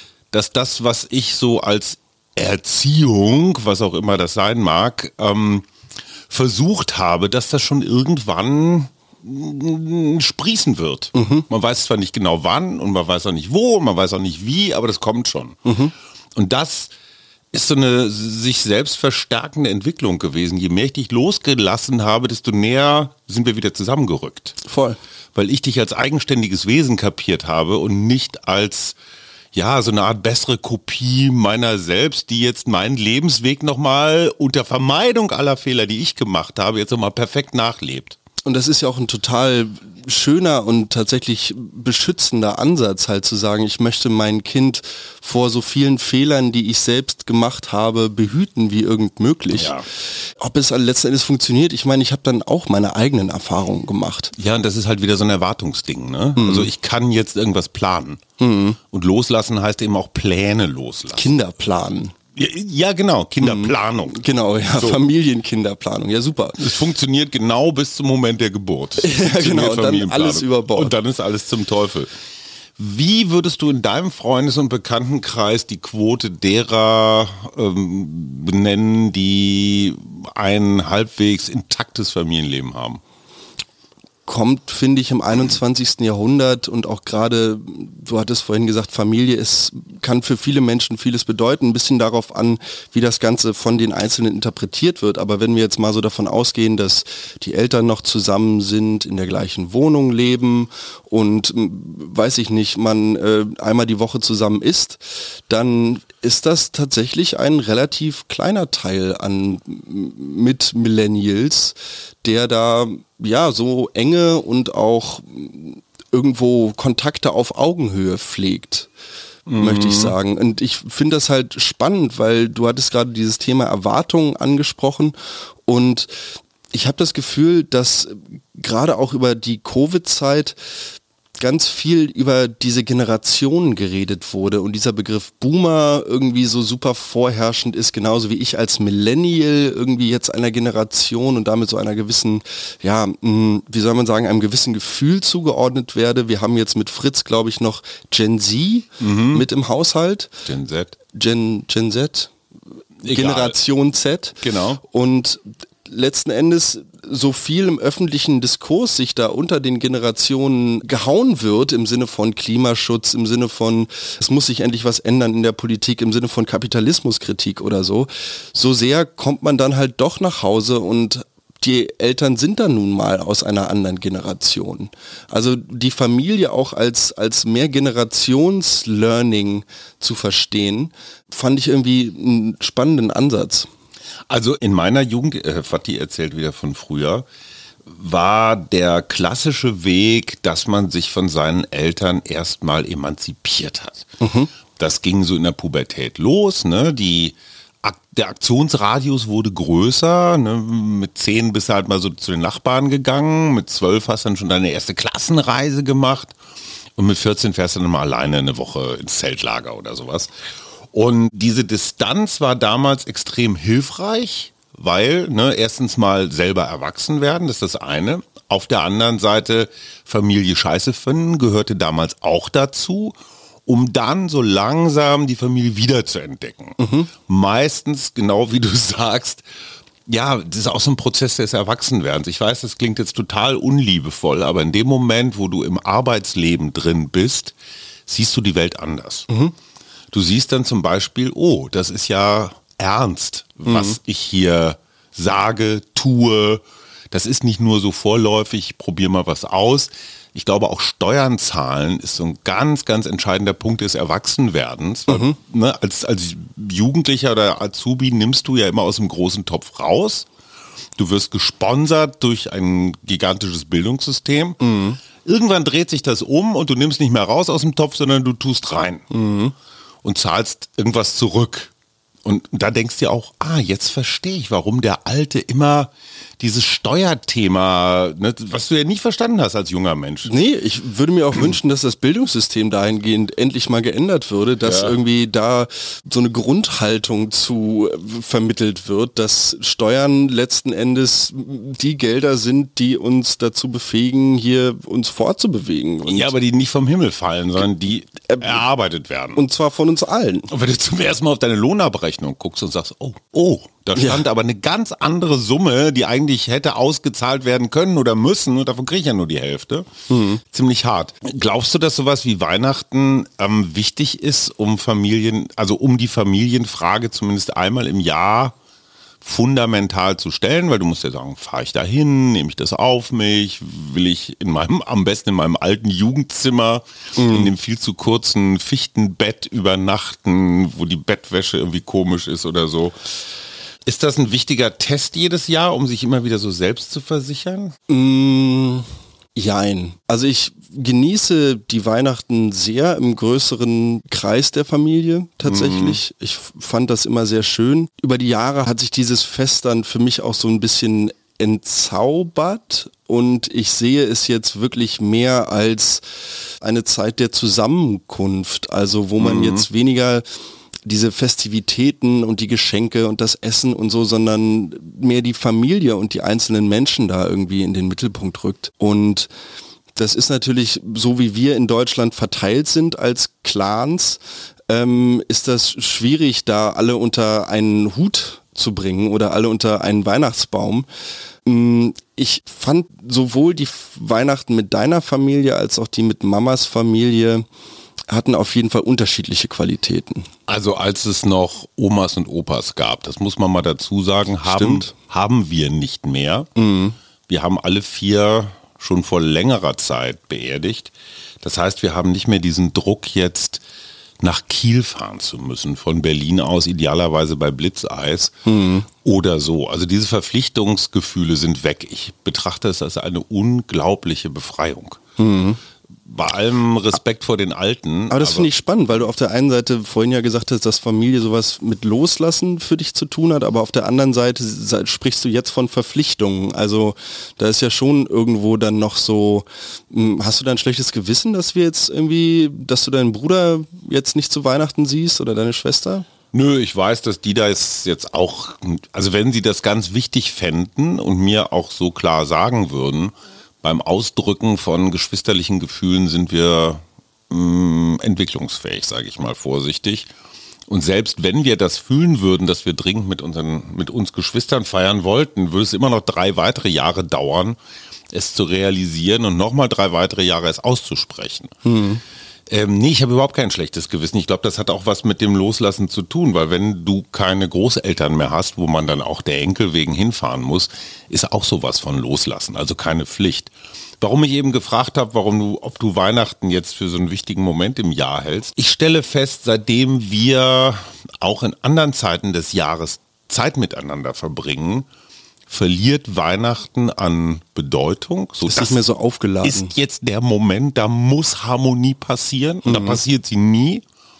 dass das, was ich so als Erziehung, was auch immer das sein mag, ähm, versucht habe, dass das schon irgendwann sprießen wird. Mhm. Man weiß zwar nicht genau wann und man weiß auch nicht wo, man weiß auch nicht wie, aber das kommt schon. Mhm. Und das ist so eine sich selbst verstärkende Entwicklung gewesen. Je mehr ich dich losgelassen habe, desto näher sind wir wieder zusammengerückt. Voll. Weil ich dich als eigenständiges Wesen kapiert habe und nicht als ja, so eine Art bessere Kopie meiner selbst, die jetzt meinen Lebensweg nochmal unter Vermeidung aller Fehler, die ich gemacht habe, jetzt nochmal perfekt nachlebt. Und das ist ja auch ein total schöner und tatsächlich beschützender Ansatz, halt zu sagen, ich möchte mein Kind vor so vielen Fehlern, die ich selbst gemacht habe, behüten wie irgend möglich. Ja. Ob es letzten Endes funktioniert, ich meine, ich habe dann auch meine eigenen Erfahrungen gemacht. Ja, und das ist halt wieder so ein Erwartungsding. Ne? Mhm. Also ich kann jetzt irgendwas planen. Mhm. Und loslassen heißt eben auch Pläne loslassen. Kinder planen. Ja, genau, Kinderplanung. Mhm. Genau, ja, so. Familienkinderplanung, ja super. Es funktioniert genau bis zum Moment der Geburt. ja, genau, und dann alles über Bord. Und dann ist alles zum Teufel. Wie würdest du in deinem Freundes- und Bekanntenkreis die Quote derer ähm, benennen, die ein halbwegs intaktes Familienleben haben? Kommt, finde ich, im 21. Jahrhundert und auch gerade, du hattest vorhin gesagt, Familie ist, kann für viele Menschen vieles bedeuten, ein bisschen darauf an, wie das Ganze von den Einzelnen interpretiert wird. Aber wenn wir jetzt mal so davon ausgehen, dass die Eltern noch zusammen sind, in der gleichen Wohnung leben und weiß ich nicht, man äh, einmal die Woche zusammen isst, dann ist das tatsächlich ein relativ kleiner Teil an mit Millennials, der da ja so enge und auch irgendwo Kontakte auf Augenhöhe pflegt möchte ich mhm. sagen. Und ich finde das halt spannend, weil du hattest gerade dieses Thema Erwartungen angesprochen und ich habe das Gefühl, dass gerade auch über die Covid-Zeit ganz viel über diese Generationen geredet wurde und dieser Begriff Boomer irgendwie so super vorherrschend ist, genauso wie ich als Millennial irgendwie jetzt einer Generation und damit so einer gewissen, ja, hm, wie soll man sagen, einem gewissen Gefühl zugeordnet werde. Wir haben jetzt mit Fritz, glaube ich, noch Gen Z mhm. mit im Haushalt. Gen Z. Gen, Gen Z. Egal. Generation Z. Genau. Und letzten Endes so viel im öffentlichen Diskurs sich da unter den Generationen gehauen wird, im Sinne von Klimaschutz, im Sinne von, es muss sich endlich was ändern in der Politik, im Sinne von Kapitalismuskritik oder so, so sehr kommt man dann halt doch nach Hause und die Eltern sind dann nun mal aus einer anderen Generation. Also die Familie auch als, als Mehrgenerations-Learning zu verstehen, fand ich irgendwie einen spannenden Ansatz. Also in meiner Jugend, äh, Fatih erzählt wieder von früher, war der klassische Weg, dass man sich von seinen Eltern erstmal emanzipiert hat. Mhm. Das ging so in der Pubertät los. Ne? Die, der Aktionsradius wurde größer. Ne? Mit zehn bist du halt mal so zu den Nachbarn gegangen. Mit zwölf hast du dann schon deine erste Klassenreise gemacht. Und mit 14 fährst du dann mal alleine eine Woche ins Zeltlager oder sowas. Und diese Distanz war damals extrem hilfreich, weil ne, erstens mal selber erwachsen werden, das ist das eine. Auf der anderen Seite Familie scheiße finden gehörte damals auch dazu um dann so langsam die Familie wieder zu entdecken. Mhm. Meistens, genau wie du sagst, ja, das ist auch so ein Prozess des Erwachsenwerdens. Ich weiß, das klingt jetzt total unliebevoll, aber in dem Moment, wo du im Arbeitsleben drin bist, siehst du die Welt anders. Mhm. Du siehst dann zum Beispiel, oh, das ist ja ernst, was mhm. ich hier sage, tue. Das ist nicht nur so vorläufig, ich probiere mal was aus. Ich glaube, auch Steuern zahlen ist so ein ganz, ganz entscheidender Punkt des Erwachsenwerdens. Mhm. ne, als, als Jugendlicher oder Azubi nimmst du ja immer aus dem großen Topf raus. Du wirst gesponsert durch ein gigantisches Bildungssystem. Mhm. Irgendwann dreht sich das um und du nimmst nicht mehr raus aus dem Topf, sondern du tust rein. Mhm und zahlst irgendwas zurück. Und da denkst du auch, ah, jetzt verstehe ich, warum der Alte immer dieses Steuerthema, ne, was du ja nicht verstanden hast als junger Mensch. Nee, ich würde mir auch wünschen, dass das Bildungssystem dahingehend endlich mal geändert würde, dass ja. irgendwie da so eine Grundhaltung zu äh, vermittelt wird, dass Steuern letzten Endes die Gelder sind, die uns dazu befähigen, hier uns fortzubewegen. Und ja, aber die nicht vom Himmel fallen, sondern die äh, erarbeitet werden. Und zwar von uns allen. Und wenn du zum ersten Mal auf deine Lohnabrechnung guckst und sagst, oh, oh, da stand ja. aber eine ganz andere Summe, die eigentlich hätte ausgezahlt werden können oder müssen und davon kriege ich ja nur die Hälfte. Mhm. Ziemlich hart. Glaubst du, dass sowas wie Weihnachten ähm, wichtig ist, um Familien, also um die Familienfrage zumindest einmal im Jahr fundamental zu stellen, weil du musst ja sagen, fahre ich da hin, nehme ich das auf mich, will ich in meinem, am besten in meinem alten Jugendzimmer, mhm. in dem viel zu kurzen Fichtenbett übernachten, wo die Bettwäsche irgendwie komisch ist oder so. Ist das ein wichtiger Test jedes Jahr, um sich immer wieder so selbst zu versichern? Mm, jein. Also ich genieße die Weihnachten sehr im größeren Kreis der Familie tatsächlich. Mhm. Ich fand das immer sehr schön. Über die Jahre hat sich dieses Fest dann für mich auch so ein bisschen entzaubert und ich sehe es jetzt wirklich mehr als eine Zeit der Zusammenkunft, also wo man mhm. jetzt weniger diese Festivitäten und die Geschenke und das Essen und so, sondern mehr die Familie und die einzelnen Menschen da irgendwie in den Mittelpunkt rückt. Und das ist natürlich so, wie wir in Deutschland verteilt sind als Clans, ähm, ist das schwierig, da alle unter einen Hut zu bringen oder alle unter einen Weihnachtsbaum. Mm, ich fand sowohl die Weihnachten mit deiner Familie als auch die mit Mamas Familie hatten auf jeden Fall unterschiedliche Qualitäten. Also als es noch Omas und Opas gab, das muss man mal dazu sagen, haben, haben wir nicht mehr. Mhm. Wir haben alle vier schon vor längerer Zeit beerdigt. Das heißt, wir haben nicht mehr diesen Druck jetzt nach Kiel fahren zu müssen, von Berlin aus, idealerweise bei Blitzeis mhm. oder so. Also diese Verpflichtungsgefühle sind weg. Ich betrachte es als eine unglaubliche Befreiung. Mhm bei allem Respekt vor den Alten. Aber das finde ich spannend, weil du auf der einen Seite vorhin ja gesagt hast, dass Familie sowas mit Loslassen für dich zu tun hat, aber auf der anderen Seite sprichst du jetzt von Verpflichtungen. Also da ist ja schon irgendwo dann noch so, hm, hast du da ein schlechtes Gewissen, dass wir jetzt irgendwie, dass du deinen Bruder jetzt nicht zu Weihnachten siehst oder deine Schwester? Nö, ich weiß, dass die da jetzt auch, also wenn sie das ganz wichtig fänden und mir auch so klar sagen würden, beim Ausdrücken von geschwisterlichen Gefühlen sind wir mh, mm, entwicklungsfähig, sage ich mal vorsichtig. Und selbst wenn wir das fühlen würden, dass wir dringend mit, unseren, mit uns Geschwistern feiern wollten, würde es immer noch drei weitere Jahre dauern, es zu realisieren und nochmal drei weitere Jahre es auszusprechen. Hm. Ähm, nee, ich habe überhaupt kein schlechtes Gewissen. Ich glaube, das hat auch was mit dem Loslassen zu tun, weil wenn du keine Großeltern mehr hast, wo man dann auch der Enkel wegen hinfahren muss, ist auch sowas von Loslassen, also keine Pflicht. Warum ich eben gefragt habe, warum du, ob du Weihnachten jetzt für so einen wichtigen Moment im Jahr hältst. Ich stelle fest, seitdem wir auch in anderen Zeiten des Jahres Zeit miteinander verbringen, verliert Weihnachten an Bedeutung. So, ist nicht mehr so aufgeladen. Ist jetzt der Moment, da muss Harmonie passieren und mhm. da passiert sie nie.